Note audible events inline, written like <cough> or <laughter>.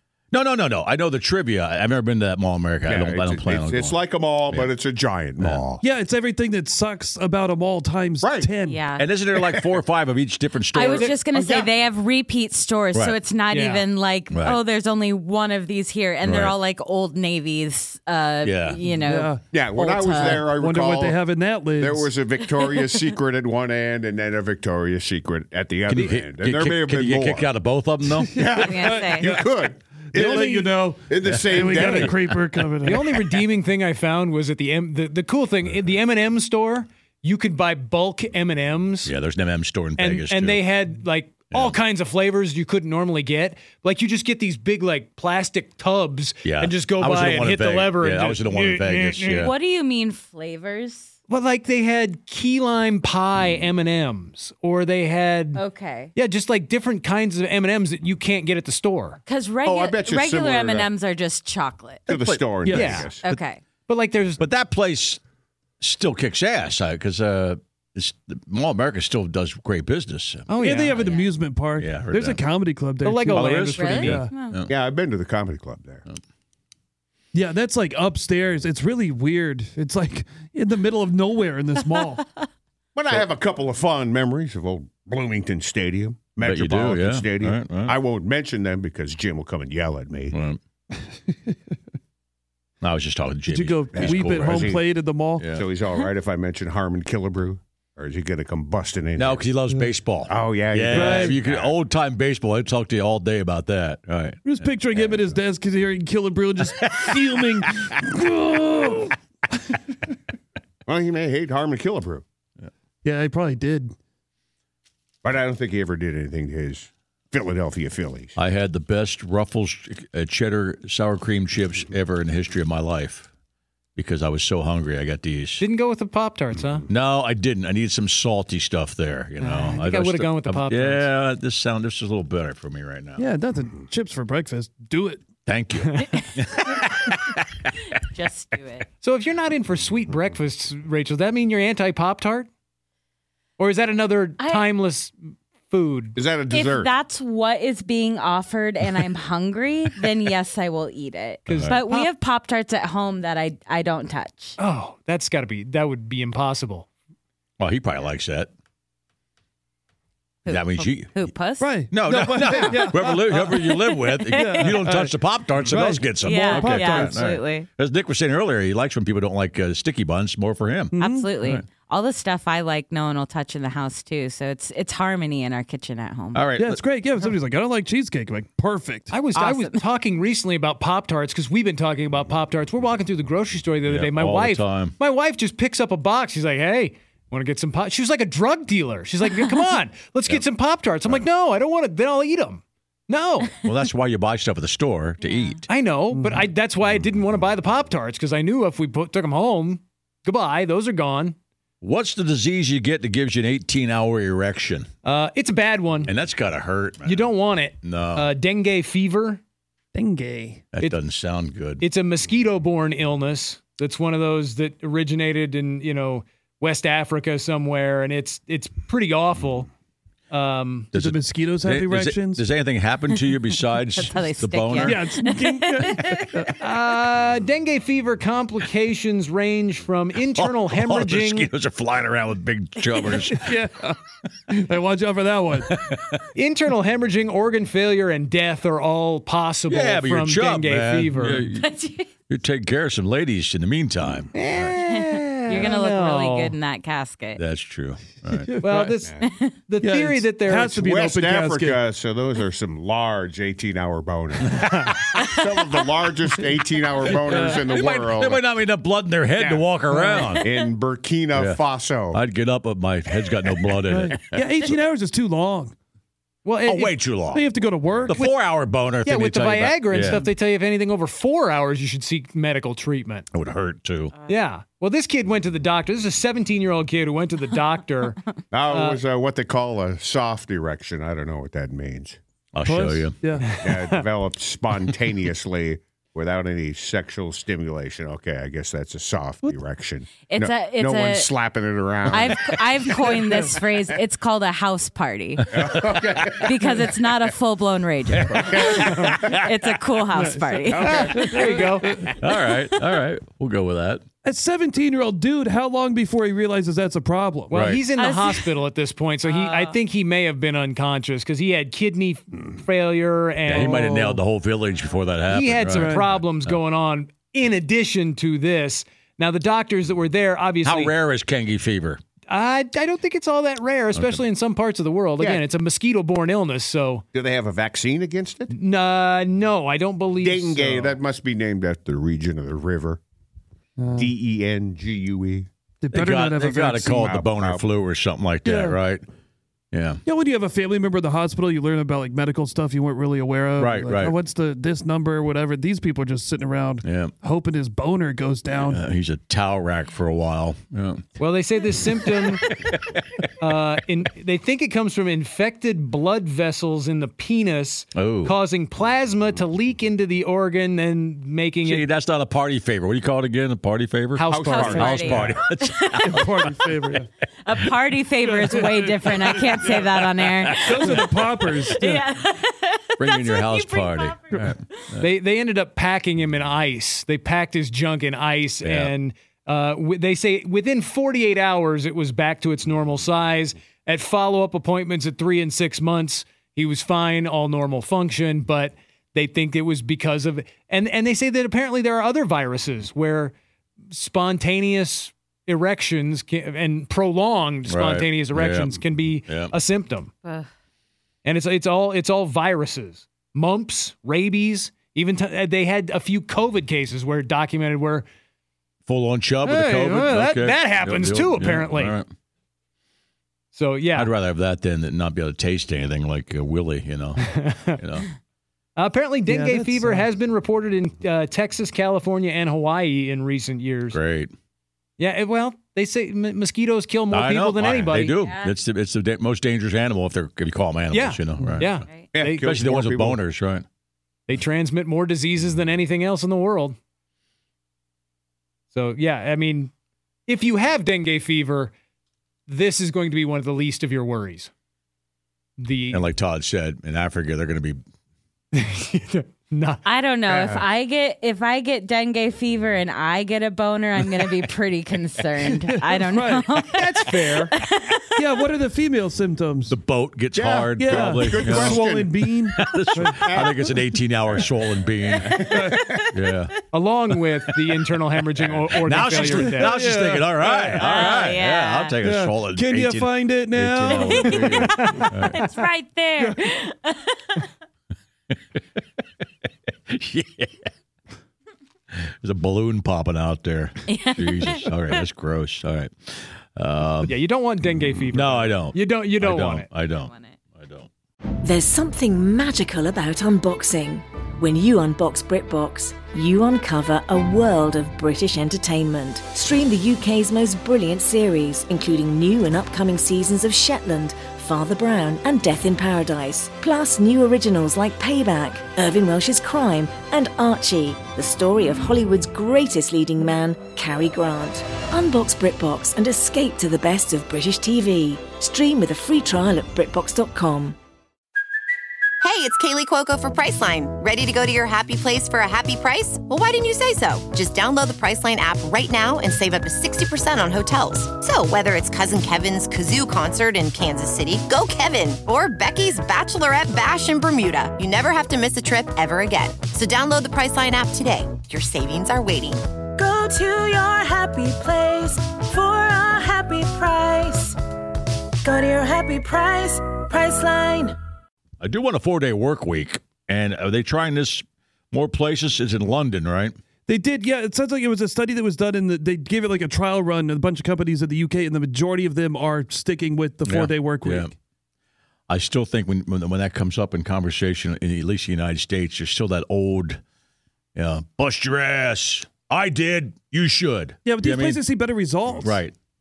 no, no, no, no. I know the trivia. I- I've never been to that Mall of America. I Yeah, don't. I it's- don't plan it's, on It's going. like a mall, but it's a giant mall. Yeah, it's everything that sucks about them all times Right. 10. Yeah. And isn't there like four or five of each different store? I was just going to say yeah. they have repeat stores, so Right. it's not Yeah. even like Right. oh, there's only one of these here, and they're Right. all like Old Navy's. Uh, Yeah. you know. Yeah. Yeah, when I was Ulta. there, I Wonder recall what they have in that lid. there was a <laughs> Victoria's Secret at one end, and then a Victoria's Secret at the other Can you, end, get, and there may have can been you get more. kicked out of both of <laughs> them though? yeah. I was gonna say. You could. They'll let you know. in the And same we got day. a creeper coming The in. only redeeming thing I found was at the M. The, the cool thing, at the M and M store, you could buy bulk M and M's. Yeah. There's an M store in and, Vegas and too. they had like all kinds of flavors you couldn't normally get. Like you just get these big like plastic tubs Yeah. and just go I was in by the one and in hit the Vegas. lever. Yeah, and I just- was in the one <laughs> in Vegas, yeah. What do you mean flavors? Well, like they had key lime pie Hmm. M and M's, or they had Oh. Okay. yeah, just like different kinds of M and M's that you can't get at the store. Because I bet you regular similar, uh, M and M's are just chocolate. to the store in Yeah. Vegas. Okay. But like there's But that place still kicks ass because uh, it's, the Mall of America still does great business. oh yeah, And they have an amusement park. Yeah, I heard There's that. a comedy club there. The Lego too. Oh, there Land is? is pretty Really? neat. Yeah. Yeah. Yeah, I've been to the comedy club there. Yeah, that's like upstairs. It's really weird. It's like in the middle of nowhere in this mall. But I have a couple of fond memories of old Bloomington Stadium, Bet you do, Metropolitan yeah. Stadium. Right, right. I won't mention them because Jim will come and yell at me. <laughs> Right. I was just talking to Jimmy. Did you go He's weep cool, at right? home plate at the mall? Yeah. So he's all right if I mention Harmon Killebrew, or is he going to come busting in? No, here? because he loves baseball. Oh yeah, he yeah. does. You could old time baseball. I'd talk to you all day about that. All right. I'm just picturing him at his desk and hearing Killebrew <laughs> just fuming. Well, he may hate Harmon Killebrew, yeah, he probably did. but I don't think he ever did anything to his Philadelphia Phillies. I had the best Ruffles uh, cheddar sour cream chips ever in the history of my life because I was so hungry. I got these. Didn't go with the Pop Tarts, huh? No, I didn't. I needed some salty stuff there. You know, I think I just- would've gone with the I'm- Pop Tarts. Yeah, this sound this is a little better for me right now. Yeah, nothing. Chips for breakfast. Do it. Thank <laughs> you. Just do it. So if you're not in for sweet breakfasts, Rachel, does that mean you're anti Pop Tart? Or is that another I- timeless food? Is that a If dessert? that's what is being offered and I'm hungry, then yes, I will eat it. 'Cause But we Pop- have Pop Tarts at home that I, I don't touch. Oh, that's got to be that would be impossible. well, he probably likes that. That Oh. means you. Who, puss? Right. No, <laughs> no, but- no. <laughs> yeah. Whoever, li- whoever you live with, you don't touch the Pop Tarts, someone Right. else gets them. Yeah, Okay, yeah, fine. All right. absolutely. As Nick was saying earlier, he likes when people don't like uh, sticky buns, more for Mm-hmm. him. Absolutely. All the stuff I like, no one will touch in the house too. So it's it's harmony in our kitchen at home. Uh, <laughs> All right. Yeah, it's great. Yeah, if somebody's like, I don't like cheesecake. I'm like, perfect. I was I was talking recently about Pop Tarts because we've been talking about Pop Tarts. We're walking through the grocery store the other Yeah, day. My all the wife, time. my wife just picks up a box. She's like, "Hey, want to get some pop?" She was like a drug dealer. She's like, "Come on, let's get some Pop Tarts." I'm like, "No, I don't want to. Then I'll eat them." No, well, that's why you buy stuff at the store to eat. I know, but I that's why I didn't want to buy the Pop Tarts because I knew if we put, took them home, goodbye, those are gone. What's the disease you get that gives you an 18 hour erection? Uh, it's a bad one. And that's got to hurt, man. You don't want it. No. Uh, dengue fever. dengue. that it- doesn't sound good. It's a mosquito-borne illness. That's one of those that originated in you know West Africa somewhere, and it's it's pretty <laughs> awful. Um, Does the it- mosquitoes does have it- erections? Does anything happen to you <laughs> besides That's how they the stick you. boner? yeah, it's uh, dengue fever complications range from <laughs> internal All the hemorrhaging, mosquitoes are flying around with <laughs> big chubbers. yeah. <laughs> Hey, watch out for that one. internal hemorrhaging, organ failure, and death are all possible yeah, but from you're a chub, dengue man. fever. Yeah, you- You're taking care of some ladies in the meantime. Eh. You're gonna I look know. really good in that casket. That's true. <laughs> All right. Well, this the Yeah, theory it's- that there has to be an West open Africa, casket. so those are some large 18 hour boners. some of the largest 18 hour boners in the They might, world. they might not be enough blood in their head to Yeah. walk around. in Burkina Yeah. Faso. I'd get up, but my head's got no blood in it. Yeah, 18 hours is too long. well, it- Oh, it- way too long. You have to go to work. The four-hour boner. Yeah, thing with they the tell you about- Viagra and Yeah. stuff, they tell you if anything over four hours, you should seek medical treatment. It would hurt too. Uh. Yeah. Well, this kid went to the doctor. This is a 17 year old kid who went to the <laughs> doctor. Now it was uh, what they call a soft erection. I don't know what that means. I'll show Puss. you. Yeah. Yeah, it <laughs> developed spontaneously without any sexual stimulation. Okay, I guess that's a soft erection. It's no, a- it's no a- one's slapping it around. I've I've coined this <laughs> phrase. It's called a house party because it's not a full blown rage. attack. it's a cool house party. there you go. <laughs> All right, all right. We'll go <laughs> with that. A 17 year old dude, how long before he realizes that's a problem? Well, Right. he's in the I was- hospital at this point, so he I Oh. think he may have been unconscious because he had kidney failure and Yeah, he might have nailed the whole village before that happened. he had some right? problems going on in addition to this. Now the doctors that were there obviously How rare is Kengi fever? I, I don't think it's all that rare, especially in some parts of the world. Yeah. Again, it's a mosquito-borne illness, so Do they have a vaccine against it? uh, no, I don't believe Dengue. so. That must be named after the region of the river. Uh. D E N G U E. They They better got, not have they a got to vaccine. call it the Pop, boner pop. flu or something like that, Yeah. right? Yeah. You know, when you have a family member in the hospital, you learn about like medical stuff you weren't really aware of. Right, Like, right. "Oh, what's the this number or whatever? These people are just sitting around Yeah. hoping his boner goes <laughs> down. Uh, he's a towel rack for a while. Yeah. Well, they say this symptom, uh, in, they think it comes from infected blood vessels in the penis, Oh. causing plasma to leak into the organ and making See, it that's not a party favor. What do you call it again? A party favor? house, party. party. House party. <laughs> Party favor, yeah. <laughs> A party favor is way different. I can't say that on air. Those are the poppers. <laughs> Yeah. Bring in your house bring party. poppers. Right. They they ended up packing him in ice. They packed his junk in ice, Yeah. and uh, w- they say within 48 hours it was back to its normal size. At follow up appointments at three and six months, he was fine, all normal function, but they think it was because of and and they say that apparently there are other viruses where spontaneous erections can, and prolonged Right. spontaneous Yeah. erections can be Yeah. a symptom Ugh. and it's it's all it's all viruses, mumps, rabies. Even t- uh, they had a few COVID cases where documented where Full on chub with Hey, the COVID. well, that- Okay. that happens Yeah, too, yeah. apparently. All right. So yeah, I'd rather have that than than not be able to taste anything like uh, Willie. You <laughs> know, you know. Uh, apparently, dengue that fever has been reported in uh, Texas, California, and Hawaii in recent years. Great. Yeah, it- well, they say m- mosquitoes kill more people than I- anybody. They do. It's the, it's the da- most dangerous animal if they're if you call them animals. Yeah. You know. Right. Yeah, Yeah, They- it kills Especially the more ones with people. boners, right? they transmit more diseases than anything else in the world. So yeah, I mean, if you have dengue fever, this is going to be one of the least of your worries. The And like Todd said, in Africa they're going to be <laughs> not I don't know if I get if I get dengue fever and I get a boner, I'm going to be pretty concerned. I don't know. Right. that's <laughs> fair. yeah, what are the female symptoms? the boat gets Yeah, hard. yeah, Probably. good you know. <laughs> question. swollen bean. I think it's an 18-hour swollen <laughs> bean. yeah. along with the internal hemorrhaging or organ Now she's, failure and death. now she's thinking, all right, all right, yeah. yeah, I'll take a Yeah. solid. Can you 18 find it now? 18 <laughs> hour beer. <laughs> it's right there. <laughs> yeah. There's a balloon popping out <laughs> there. Jesus. All right, that's gross. All right. Um, Yeah, you don't want dengue fever. No, I don't. You don't. You I don't, want it. I don't. I don't. There's something magical about unboxing. When you unbox BritBox, you uncover a world of British entertainment. Stream the UK's most brilliant series, including new and upcoming seasons of Shetland, Father Brown, and Death in Paradise. Plus, new originals like Payback, Irving Welsh's Crime, and Archie, the story of Hollywood's greatest leading man, Cary Grant. Unbox BritBox and escape to the best of British TV. Stream with a free trial at BritBox.com. Hey, it's Kaylee Cuoco for Priceline. Ready to go to your happy place for a happy price? Well, why didn't you say so? Just download the Priceline app right now and save up to 60% on hotels. So, whether it's Cousin Kevin's Kazoo concert in Kansas City, go Kevin, or Becky's Bachelorette Bash in Bermuda, you never have to miss a trip ever again. So, download the Priceline app today. Your savings are waiting. Go to your happy place for a happy price. Go to your happy price, Priceline. I do want a four-day work week, and are they trying this more places? It's in London, right? They did, yeah. It sounds like it was a study that was done, and the, they gave it like a trial run. A bunch of companies in the UK, and the majority of them are sticking with the Yeah. four-day work week. Yeah. I still think when, when when that comes up in conversation, in at least the United States, there's still that old, you know, bust your ass. I did. You should. Yeah, but these You know what I mean? places see better results, right?